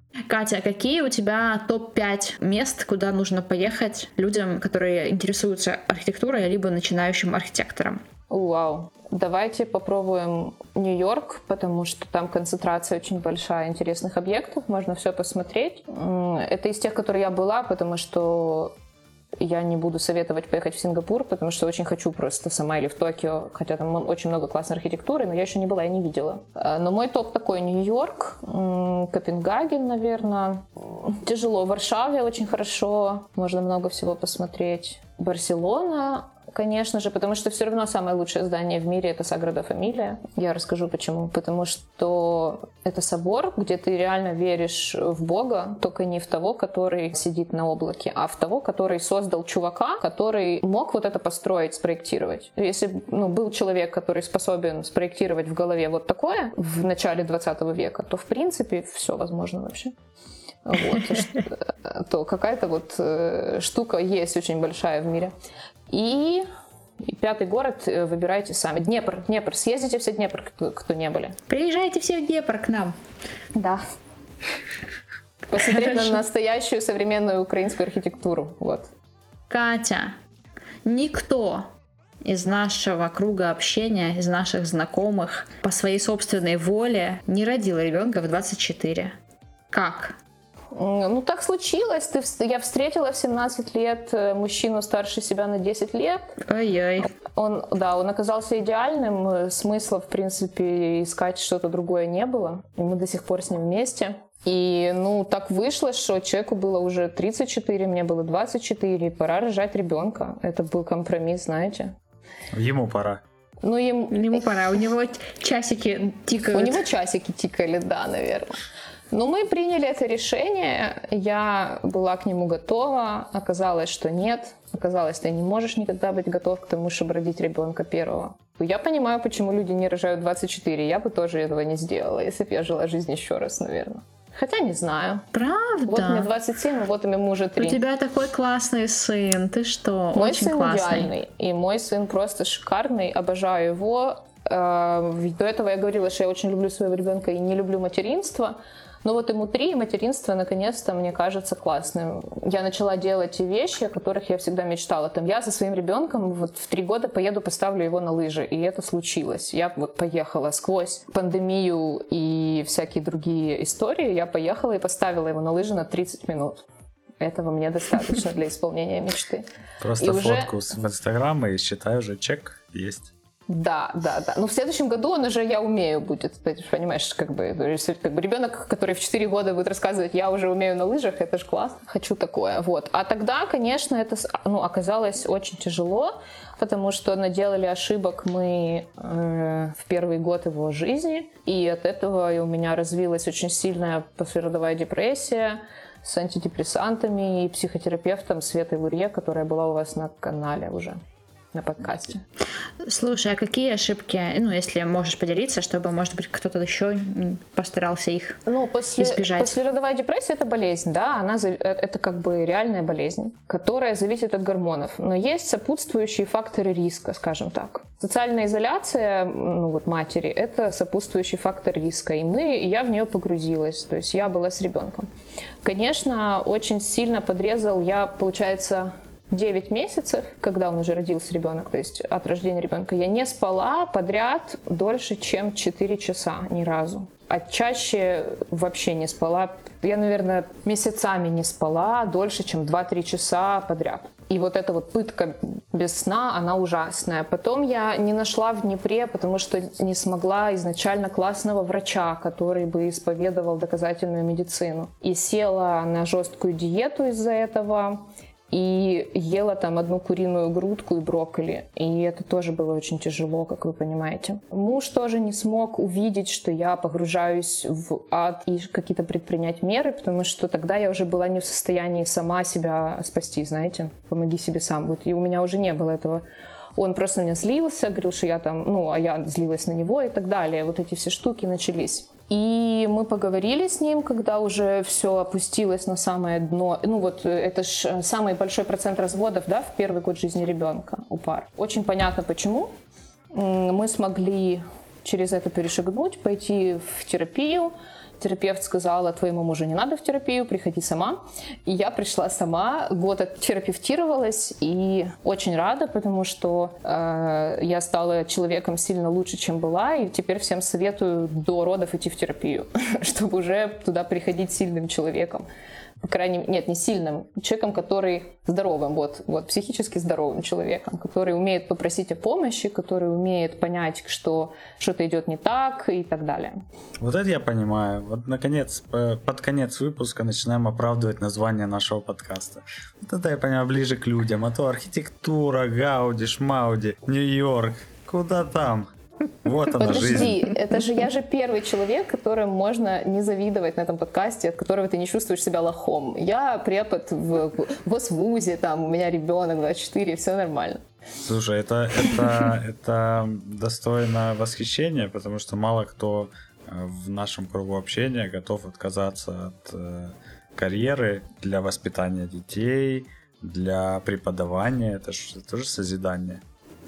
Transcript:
Катя, а какие у тебя топ-5 мест, куда нужно поехать людям, которые интересуются архитектурой, либо начинающим архитектором? Вау. Давайте попробуем Нью-Йорк, потому что там концентрация очень большая интересных объектов, можно все посмотреть. Это из тех, которые я была, потому что я не буду советовать поехать в Сингапур, потому что очень хочу просто сама или в Токио, хотя там очень много классной архитектуры, но я еще не была, я не видела. Э, Но мой топ такой Нью-Йорк, Копенгаген, наверное. Тяжело. В Варшаве очень хорошо, можно много всего посмотреть. Барселона, конечно же, потому что все равно самое лучшее здание в мире это Саграда Фамилия. Я расскажу почему. Потому что это собор, где ты реально веришь в Бога, только не в того, который сидит на облаке, а в того, который создал чувака, который мог вот это построить, спроектировать. Если ну, был человек, который способен спроектировать в голове вот такое в начале 20 века, то в принципе все возможно вообще. Вот, то какая-то вот э, штука есть очень большая в мире. И и пятый город э, выбирайте сами. Днепр, Днепр. Съездите все Днепр, кто, кто не были. Приезжайте все в Днепр к нам. Да. Посмотреть на настоящую современную украинскую архитектуру. Вот. Катя, никто из нашего круга общения, из наших знакомых по своей собственной воле не родил ребенка в 24. Как? Ну, так случилось. Ты, я встретила в 17 лет э, мужчину старше себя на 10 лет. Ой-ой. Он, да, он оказался идеальным. э, Смысла, в принципе, искать что-то другое не было. И мы до сих пор с ним вместе. И, ну, так вышло, что человеку было уже 34, мне было 24, пора рожать ребенка. Это был компромисс, знаете. Ему пора. Ну, им, Ему пора, у него часики тикают. у него часики тикали, да, наверное. Но мы приняли это решение, я была к нему готова, оказалось, что нет, оказалось, ты не можешь никогда быть готов к тому, чтобы родить ребенка первого. Я понимаю, почему люди не рожают 24, я бы тоже этого не сделала, если бы я жила жизнь еще раз, наверное. Хотя не знаю. Правда? Вот мне 27, а вот ему уже У 3. тебя такой классный сын, ты что? Мой Очень сын классный. идеальный, и мой сын просто шикарный, обожаю его. Э, До этого я говорила, что я очень люблю своего ребенка и не люблю материнство. Но вот ему три, и материнство наконец-то мне кажется классным. Я начала делать те вещи, о которых я всегда мечтала. Там я со своим ребенком вот в три года поеду, поставлю его на лыжи. И это случилось. Я вот поехала сквозь пандемию и всякие другие истории. Я поехала и поставила его на лыжи на 30 минут. Этого мне достаточно для исполнения мечты. Просто И уже- фотку с- в Инстаграм и считай уже чек есть. Да, да, да. Но в следующем году он уже я умею будет. Понимаешь, как бы, как бы ребенок, который в 4 года будет рассказывать, я уже умею на лыжах, это же классно. Хочу такое. Вот. А тогда, конечно, это ну, оказалось очень тяжело, потому что наделали ошибок мы э, в первый год его жизни. И от этого у меня развилась очень сильная послеродовая депрессия с антидепрессантами и психотерапевтом Светой Лурье, которая была у вас на канале уже, на подкасте. Слушай, а какие ошибки, ну, если можешь поделиться, чтобы, может быть, кто-то еще постарался их Ну, после, избежать. послеродовая депрессия это болезнь, да, она э, это как бы реальная болезнь, которая зависит от гормонов. Но есть сопутствующие факторы риска, скажем так. Социальная изоляция, ну вот матери, это сопутствующий фактор риска, и мы, и я в нее погрузилась, то есть я была с ребенком. Конечно, очень сильно подрезал я, получается, 9 месяцев, когда он уже родился ребенок, то есть от рождения ребенка, я не спала подряд дольше, чем 4 часа ни разу. А чаще вообще не спала. Я, наверное, месяцами не спала дольше, чем 2-3 часа подряд. И вот эта вот пытка без сна, она ужасная. Потом я не нашла в Днепре, потому что не смогла изначально классного врача, который бы исповедовал доказательную медицину. И села на жесткую диету из-за этого. И ела там одну куриную грудку и брокколи. И это тоже было очень тяжело, как вы понимаете. Муж тоже не смог увидеть, что я погружаюсь в ад и какие-то предпринять меры, потому что тогда я уже была не в состоянии сама себя спасти, знаете, помоги себе сам. Вот, и у меня уже не было этого он просто меня злился, говорил, что я там, ну, а я злилась на него и так далее. Вот эти все штуки начались. И мы поговорили с ним, когда уже все опустилось на самое дно. Ну вот это же самый большой процент разводов, да, в первый год жизни ребенка у пар. Очень понятно почему. Мы смогли через это перешагнуть, пойти в терапию, терапевт сказала, твоему мужу не надо в терапию, приходи сама. И я пришла сама, год терапевтировалась и очень рада, потому что э, я стала человеком сильно лучше, чем была, и теперь всем советую до родов идти в терапию, чтобы уже туда приходить сильным человеком по крайней мере, нет, не сильным, человеком, который здоровым, вот, вот, психически здоровым человеком, который умеет попросить о помощи, который умеет понять, что что-то идет не так и так далее. Вот это я понимаю. Вот, наконец, под конец выпуска начинаем оправдывать название нашего подкаста. Вот это я понимаю ближе к людям, а то архитектура, Гауди, Шмауди, Нью-Йорк, куда там? Вот она Подожди, жизнь. это же я же первый человек, которому можно не завидовать на этом подкасте, от которого ты не чувствуешь себя лохом. Я препод в ВОЗ-вузе, там у меня ребенок 24, все нормально. Слушай, это, это, это достойно восхищения, потому что мало кто э, в нашем кругу общения готов отказаться от э, карьеры для воспитания детей, для преподавания. Это же тоже созидание.